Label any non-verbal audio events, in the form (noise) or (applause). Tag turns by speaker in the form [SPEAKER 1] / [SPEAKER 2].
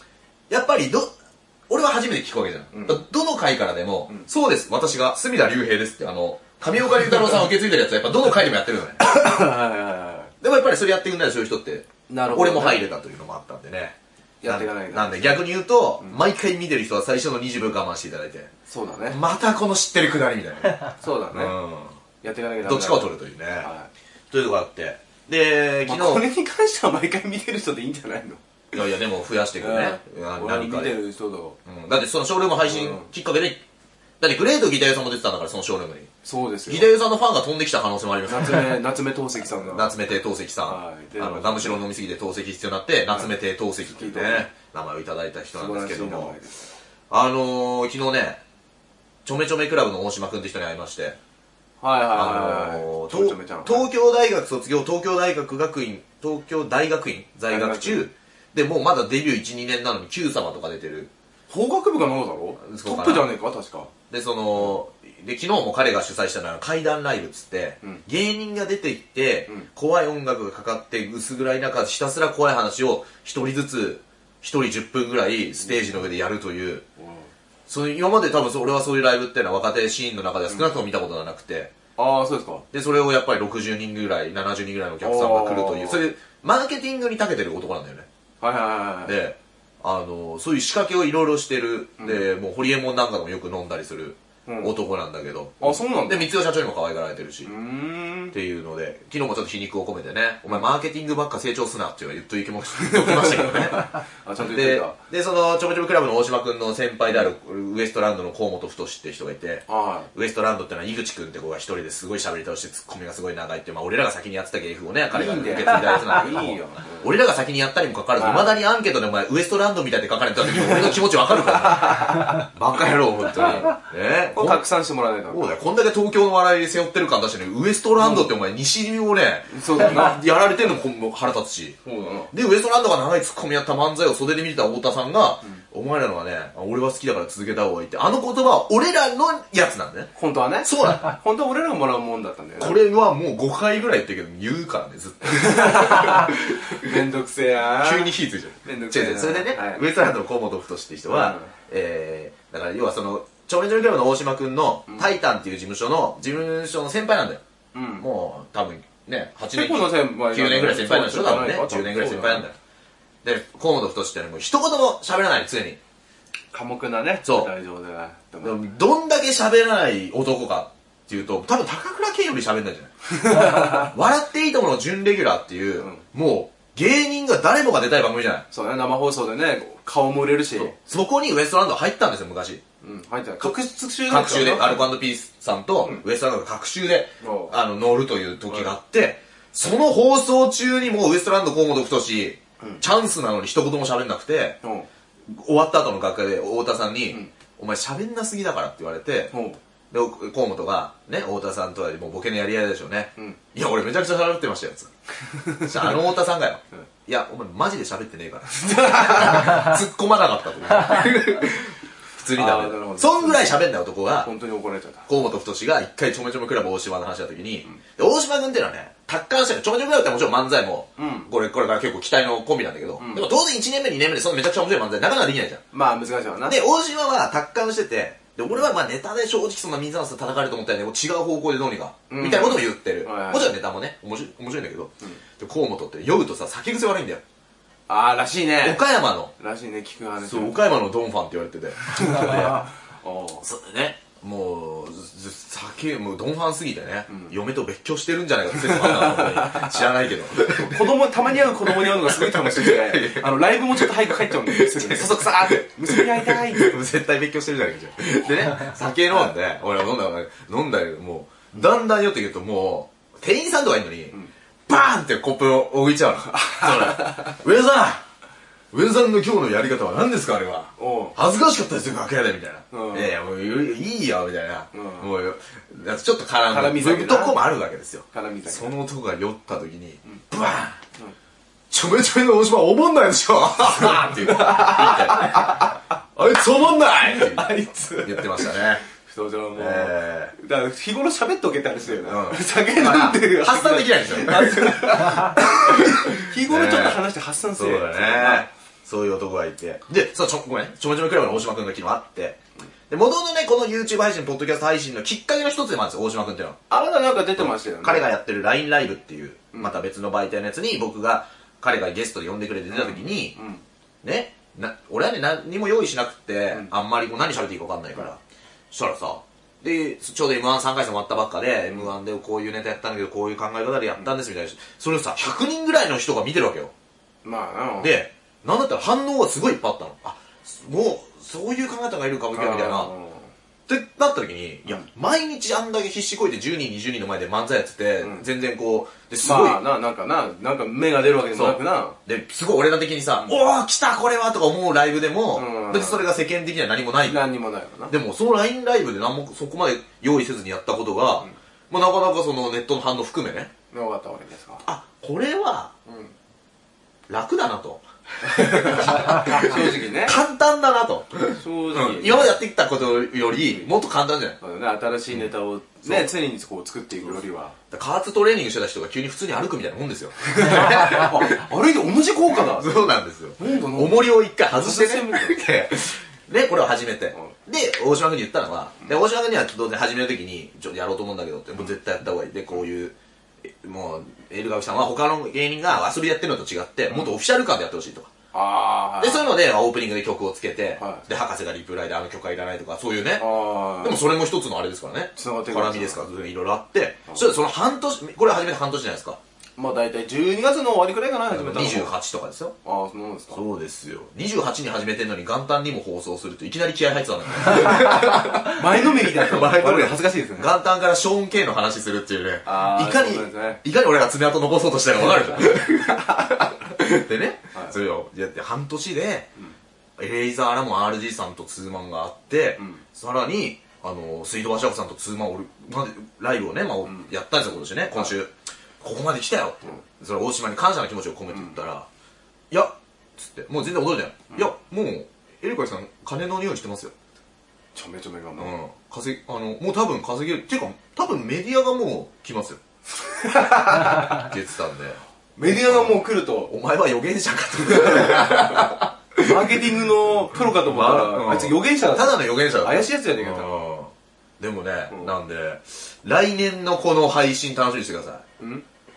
[SPEAKER 1] やっぱりど、俺は初めて聞くわけじゃん。
[SPEAKER 2] うん
[SPEAKER 1] だからどの回からでも、そうです、私が隅田隆平ですって、あの、上岡龍太郎さんを受け継いでるやつはやっぱどの回でもやってるのね。
[SPEAKER 2] はいはいは
[SPEAKER 1] でもやっぱりそれやってくんないそういう人って、
[SPEAKER 2] い。なるほど。
[SPEAKER 1] 俺も入
[SPEAKER 2] る。
[SPEAKER 1] れたというのもあったんでね。
[SPEAKER 2] やっていかない
[SPEAKER 1] な。
[SPEAKER 2] なん
[SPEAKER 1] で逆に言うと、毎回見てる人は最初の20分我慢していただいて、
[SPEAKER 2] そうだね。
[SPEAKER 1] またこの知ってるくだりみたいな。
[SPEAKER 2] そうだ (laughs) ね。
[SPEAKER 1] う
[SPEAKER 2] やっていかなきゃ
[SPEAKER 1] ん。どっちかを取
[SPEAKER 2] る。
[SPEAKER 1] るというね。
[SPEAKER 2] は
[SPEAKER 1] というのがあって。で、
[SPEAKER 2] い。
[SPEAKER 1] 昨
[SPEAKER 2] ま
[SPEAKER 1] 日。
[SPEAKER 2] あこれに関しては毎回見てる人でいいんじゃないの
[SPEAKER 1] いやいや、でも増やしていくね。な
[SPEAKER 2] 俺は
[SPEAKER 1] 何
[SPEAKER 2] 見
[SPEAKER 1] か
[SPEAKER 2] て
[SPEAKER 1] で。
[SPEAKER 2] る人と。
[SPEAKER 1] うんだってそのショールーム配信きっかけで、だってグレートギター屋さんも出てたんだから、そのショールームに。
[SPEAKER 2] そうですよ
[SPEAKER 1] ギタ。ー屋さんのファンが飛んできた可能性もありますよ。
[SPEAKER 2] 夏目、夏目漱石さんが。
[SPEAKER 1] 夏目帝透析さ
[SPEAKER 2] はい
[SPEAKER 1] ん。
[SPEAKER 2] で
[SPEAKER 1] あの、ガムシロ飲みすぎて透析必要になって、夏目帝透析っていう
[SPEAKER 2] 聞いた
[SPEAKER 1] ね
[SPEAKER 2] ね、
[SPEAKER 1] 名前をいただいた人なん
[SPEAKER 2] 素
[SPEAKER 1] で
[SPEAKER 2] 晴
[SPEAKER 1] すけ
[SPEAKER 2] らし
[SPEAKER 1] ど
[SPEAKER 2] い名
[SPEAKER 1] も
[SPEAKER 2] 前で。す。
[SPEAKER 1] あのー、昨日ね、ちょめちょめクラブの大島くんって人に会いまして、
[SPEAKER 2] はいはい
[SPEAKER 1] あ
[SPEAKER 2] はいはい。
[SPEAKER 1] のー
[SPEAKER 2] ちょめちょめちゃん
[SPEAKER 1] 東東京大学卒業、東京大学学院、東京大学院在学中、で、もうまだデビュー1、2年なのに Q 様とか出てる。
[SPEAKER 2] 法学部かなんかだろ
[SPEAKER 1] そう
[SPEAKER 2] ト
[SPEAKER 1] かな
[SPEAKER 2] ップじゃねえか確か
[SPEAKER 1] で、その、で、昨日も彼が主催したのは怪談ライブっつって、
[SPEAKER 2] うん
[SPEAKER 1] 芸人が出てきて、
[SPEAKER 2] うん
[SPEAKER 1] 怖い音楽がかかって薄暗い中、ひたすら怖い話を一人ずつ、一人10分ぐらいステージの上でやるという、その今まで多分そう俺はそういうライブっていうのは若手シーンの中では少なくとも見たことがなくて、
[SPEAKER 2] ああそうですか
[SPEAKER 1] で、それをやっぱり60人ぐらい、70人ぐらいのお客さんが来るとい
[SPEAKER 2] お
[SPEAKER 1] う、
[SPEAKER 2] ー
[SPEAKER 1] そういうマーケティングに長けてる男なんだよね。
[SPEAKER 2] はいはいはいはい
[SPEAKER 1] で、あの、そういう仕掛けをいろいろしてる、で、もうホリエモンなんかでもよく飲んだりする
[SPEAKER 2] うん
[SPEAKER 1] 男なんだけど、
[SPEAKER 2] あそうなんだ
[SPEAKER 1] で、
[SPEAKER 2] う
[SPEAKER 1] 三代社長にも可愛がられてるし、
[SPEAKER 2] ー
[SPEAKER 1] っ
[SPEAKER 2] ん
[SPEAKER 1] ていうので、昨日もちょっと皮肉を込めてね、お前マーケティングばっか成長すなっていうのは言っといきまし言っときましたけど
[SPEAKER 2] (laughs)
[SPEAKER 1] ね。
[SPEAKER 2] あちゃんと言って
[SPEAKER 1] で
[SPEAKER 2] たは、
[SPEAKER 1] で、その、ちょめちょめクラブの大島くんの先輩である、ウエストランドの河本太って人がいて、
[SPEAKER 2] い
[SPEAKER 1] ウエストランドってのは井口くんって子が一人ですごい喋り倒してツッコミがすごい長いっていう、まあ俺らが先にやってた芸風をね、彼が
[SPEAKER 2] いい
[SPEAKER 1] 受
[SPEAKER 2] ん
[SPEAKER 1] け
[SPEAKER 2] だよ
[SPEAKER 1] 継いだやつなんだけども
[SPEAKER 2] いいよ
[SPEAKER 1] 俺らが先にやったにもかかわらず、
[SPEAKER 2] はい
[SPEAKER 1] 未だにアンケートでお前ウエストランドみたいって書かれた時に俺の気持ちわかる
[SPEAKER 2] (laughs)
[SPEAKER 1] から。バカ野郎、本当に。ね
[SPEAKER 2] これ拡散してもらわないと
[SPEAKER 1] そうだよ、こんだけ東京の笑いで背負ってる感出してね、ウエストランドってお前西をね、
[SPEAKER 2] そうだな
[SPEAKER 1] やられてんのほんま腹立つし。
[SPEAKER 2] そうだな
[SPEAKER 1] で、ウエストランドが長いツッコミやった漫才を袖で見てた太田さんが、お前らのはね、あ俺は好きだから続けた方がいいって、あの言葉は俺らのやつなんだね。
[SPEAKER 2] 本当はね
[SPEAKER 1] そうなんだ。
[SPEAKER 2] 本当は俺らがもらうもんだったんだよ
[SPEAKER 1] こ
[SPEAKER 2] ね
[SPEAKER 1] れはもう5回ぐらい言ってるけど、言うからね、ずっと。
[SPEAKER 2] めんどくせえな
[SPEAKER 1] 急に火ついちゃう。
[SPEAKER 2] めんどくせえな
[SPEAKER 1] 違う違うそれでね、
[SPEAKER 2] はい
[SPEAKER 1] ウエストランドの河本太って人は、
[SPEAKER 2] うん
[SPEAKER 1] えー、だから要はその、ちょめちょめクラブの大島くんの、タイタンっていう事務所の、事務所の先輩なんだよ。
[SPEAKER 2] うん
[SPEAKER 1] もう、多分ね、8
[SPEAKER 2] 結
[SPEAKER 1] 年、
[SPEAKER 2] 構な先輩なんだ
[SPEAKER 1] 9年ぐらい先輩なんでしょ、多分ね。
[SPEAKER 2] そうじゃ
[SPEAKER 1] 10
[SPEAKER 2] な
[SPEAKER 1] 年
[SPEAKER 2] い
[SPEAKER 1] ぐらい先輩なんだよ。で、河本太ってのもう一言も喋らない、常に。
[SPEAKER 2] 寡黙なね
[SPEAKER 1] そう
[SPEAKER 2] 大丈夫だなでも
[SPEAKER 1] どんだけ喋らない男かっていうと、多分高倉健より喋んないじゃ
[SPEAKER 2] (laughs)
[SPEAKER 1] ない笑っていいともの準レギュラーっていう、
[SPEAKER 2] うん
[SPEAKER 1] もう芸人が誰もが出たい番組じゃない。
[SPEAKER 2] そうね生放送でね顔も売れるしう
[SPEAKER 1] そこにウエストランド入ったんですよ、昔。
[SPEAKER 2] ん入ってた各週だった
[SPEAKER 1] 各週で、アルコピースさんとウエストランドが各週で
[SPEAKER 2] う、ん
[SPEAKER 1] あの、乗るという時があって、その放送中にもうウエストランド河本太し、チャンスなのに一言も喋んなくて、
[SPEAKER 2] うん
[SPEAKER 1] 終わった後の楽屋で太田さんに、お前喋んなすぎだからって言われて、
[SPEAKER 2] うん
[SPEAKER 1] で、河本が、ね、太田さんとはもうボケのやり合いでしょうね。
[SPEAKER 2] うん
[SPEAKER 1] いや、俺めちゃくちゃ喋ってましたよ、つって。そ
[SPEAKER 2] (laughs)
[SPEAKER 1] したらあの太田さんがよ、
[SPEAKER 2] ん
[SPEAKER 1] いや、お前マジで喋ってねえ
[SPEAKER 2] (laughs)
[SPEAKER 1] から。突っ込まなかったと思う普通にダ
[SPEAKER 2] あーなるほ
[SPEAKER 1] メ
[SPEAKER 2] ど
[SPEAKER 1] だ。そんぐらい喋んない男が、
[SPEAKER 2] 本当に怒られちゃった
[SPEAKER 1] 河本太が一回ちょめちょめクラブ大島の話した時に、で大島君っていうのはね、達観してる。ちょめちょめクラブってもちろん漫才も、
[SPEAKER 2] うん
[SPEAKER 1] これ、これから結構期待のコンビなんだけど、でも当然1年目、2年目でそんなめちゃくちゃ面白い漫才なかなかできないじゃん。
[SPEAKER 2] まあ難しいわな
[SPEAKER 1] で、大島は達観してて、で、俺はまあネタで正直そんな水野さんと戦えると思ったよね、違う方向でどうにか、
[SPEAKER 2] うん
[SPEAKER 1] みたいなことも言ってる。
[SPEAKER 2] はいはい
[SPEAKER 1] もちろんネタもね、面白い面白いんだけど、で、河本って酔うとさ、酒癖悪いんだよ。
[SPEAKER 2] あーらしいね
[SPEAKER 1] 岡山の、
[SPEAKER 2] らしいね聞く話
[SPEAKER 1] そう、岡山のドンファンって言われてて。
[SPEAKER 2] あー (laughs) おー
[SPEAKER 1] そうね。もう、ずず酒、もう、ドンファンすぎてね、嫁と別居してるんじゃないかって説もあったの本当に知らないけど。
[SPEAKER 2] 子供たまに会う子供に会うのがすごい楽しくてあのライブもちょっと早く帰っちゃうんでそ
[SPEAKER 1] (laughs) そそくさーって。
[SPEAKER 2] 娘に会いたいって
[SPEAKER 1] (laughs) 絶対別居してるじゃないかじゃんでね酒飲んで俺は飲んだから飲んだけどもうだんだん酔ってくるともう店員さんとかいいのに、バーンってコップを置いちゃう
[SPEAKER 2] (laughs)
[SPEAKER 1] のそうね上田さん上田さんの今日のやり方は何ですかあれは
[SPEAKER 2] おう
[SPEAKER 1] 恥ずかしかったですよ楽屋でみたいな、
[SPEAKER 2] うん
[SPEAKER 1] いやいやもういいよみたいな、
[SPEAKER 2] うん
[SPEAKER 1] もうよだってちょっと絡んで
[SPEAKER 2] 絡み
[SPEAKER 1] そ
[SPEAKER 2] 酒な
[SPEAKER 1] ういうとこもあるわけですよ
[SPEAKER 2] 絡み酒
[SPEAKER 1] その男が酔った時に、ブワーン、ちょめちょめの大島おもんないでしょって (laughs) 言ってあいつおもんないって
[SPEAKER 2] あいつ
[SPEAKER 1] 言ってましたね。 (laughs)
[SPEAKER 2] そうじゃあもう、
[SPEAKER 1] え
[SPEAKER 2] だから日頃喋っとけって話だよな、
[SPEAKER 1] うん
[SPEAKER 2] 酒飲
[SPEAKER 1] え
[SPEAKER 2] んでる
[SPEAKER 1] 発散できないんですよ。
[SPEAKER 2] 日頃ちょっと話して発散せ
[SPEAKER 1] そう
[SPEAKER 2] よ
[SPEAKER 1] だね。そういう男がいて。で、そう、ちょ、ごめんね。ちょめちょめクラブの大島くんが昨日あって。で、元のね、この YouTube 配信、ポッドキャスト配信のきっかけの一つでもあるんですよ、大島くんっていうのは。
[SPEAKER 2] あなたなんか出てましたよね
[SPEAKER 1] 彼がやってる LINE ライブっていう、また別の媒体のやつに僕が、彼がゲストで呼んでくれて出た時に、ね、な俺はね、何も用意しなくて、あんまりこう何喋っていいか分かんないから。そしたらさ、で、ちょうど M13 回戦終わったばっかで、M1 でこういうネタやったんだけど、こういう考え方でやったんですみたいな、それをさ、100人ぐらいの人が見てるわけよ。
[SPEAKER 2] まあな
[SPEAKER 1] で、なんだったら反応がすごいいっぱいあったの。あ、もう、そういう考え方がいるかも
[SPEAKER 2] あ
[SPEAKER 1] み
[SPEAKER 2] ー
[SPEAKER 1] たいな。ってなった時に、いや、毎日あんだけ必死こいて10人、20人の前で漫才やってて、
[SPEAKER 2] うん
[SPEAKER 1] 全然こう、ですごい、
[SPEAKER 2] まあななんかななんか目が出るわけでもなくな
[SPEAKER 1] で、すごい俺ら的にさ、おー、来た、これはとか思うライブでも、
[SPEAKER 2] うん
[SPEAKER 1] だってそれが世間的には何もない。
[SPEAKER 2] 何にもないわな
[SPEAKER 1] でも、その LINE ライブで何もそこまで用意せずにやったことが、まあ、なかなかそのネットの反応含めね、
[SPEAKER 2] よかったわけですか
[SPEAKER 1] あ、これは、
[SPEAKER 2] うん
[SPEAKER 1] 楽だなと。
[SPEAKER 2] 正直ね
[SPEAKER 1] 簡単だな
[SPEAKER 2] (laughs)
[SPEAKER 1] と。
[SPEAKER 2] 正
[SPEAKER 1] うん
[SPEAKER 2] 直
[SPEAKER 1] 今までやってきたことより、もっと簡単じゃない。
[SPEAKER 2] そうだね新しいネタをね常にこう作っていくよりは (laughs)
[SPEAKER 1] だから加圧トレーニングしてた人が急に普通に歩くみたいなもんですよ。
[SPEAKER 2] ああれで同じ効果
[SPEAKER 1] (laughs)
[SPEAKER 2] だ
[SPEAKER 1] そうなんですよ。
[SPEAKER 2] なんだなんだ
[SPEAKER 1] 重りを一回外してね
[SPEAKER 2] 外し。
[SPEAKER 1] (laughs) で、これを始めて。で、大島君に言ったのは、で、大島君には当然始めるときに、ちょっとやろうと思うんだけどって、もう絶対やった方がいい。で、こういう、えもう、エルガキさんは他の芸人が遊びでやってるのと違って、もっとオフィシャル感でやってほしいとか。
[SPEAKER 2] ああ
[SPEAKER 1] で、そういうので、オープニングで曲をつけて
[SPEAKER 2] は、い
[SPEAKER 1] で、博士がリプライであの曲はいらないとか、そういうね。
[SPEAKER 2] ああ
[SPEAKER 1] でもそれも一つのあれですからね。
[SPEAKER 2] 繋がってくる
[SPEAKER 1] 絡みですから、いろいろあって、そしたらその半年、これ始めて半年じゃないですか。
[SPEAKER 2] まあ大体12月の終わりくらいかな始めたの
[SPEAKER 1] 28とかですよ。
[SPEAKER 2] ああそうなんですか
[SPEAKER 1] そうですよ。28に始めてんのに元旦にも放送するといきなり気合入ってたのよ。
[SPEAKER 2] (laughs) 前のめりだった
[SPEAKER 1] 前のめり
[SPEAKER 2] 恥ずかしいですね
[SPEAKER 1] 元旦からショーン・ケイの話するっていうね。い
[SPEAKER 2] あー
[SPEAKER 1] かに
[SPEAKER 2] そうですね、
[SPEAKER 1] いかに俺が爪痕残そうとしたかわかるじゃ (laughs) ん。でね
[SPEAKER 2] はい、
[SPEAKER 1] それをやって半年で、レイザーラモン RG さんとツーマンがあって
[SPEAKER 2] ん、
[SPEAKER 1] さらに、あの、水戸橋子さんとツーマン、俺、までライブをね、まあ、やったんですよ、今年ね、今週。ここまで来たよって。それ大島に感謝の気持ちを込めて言ったら、いや、つって、もう全然驚いてない。いや、もう、エリカさん、金の匂いしてますよ。
[SPEAKER 2] ちょめちょめが
[SPEAKER 1] う。
[SPEAKER 2] もうん
[SPEAKER 1] 稼ぎ、あの、もう多分稼げる。っていうか、多分メディアがもう来ますよ。
[SPEAKER 2] (laughs)
[SPEAKER 1] って言ってたんで、
[SPEAKER 2] メディアがもう来ると
[SPEAKER 1] お前は予言者か
[SPEAKER 2] マーケティングのプロかと思った
[SPEAKER 1] うん
[SPEAKER 2] らあいつ予言者だ
[SPEAKER 1] と。
[SPEAKER 2] った
[SPEAKER 1] ただの予言者だった
[SPEAKER 2] 怪しいやつやねんけど
[SPEAKER 1] うんでもね、
[SPEAKER 2] ん
[SPEAKER 1] なんで、来年のこの配信楽しみにしてください。
[SPEAKER 2] うん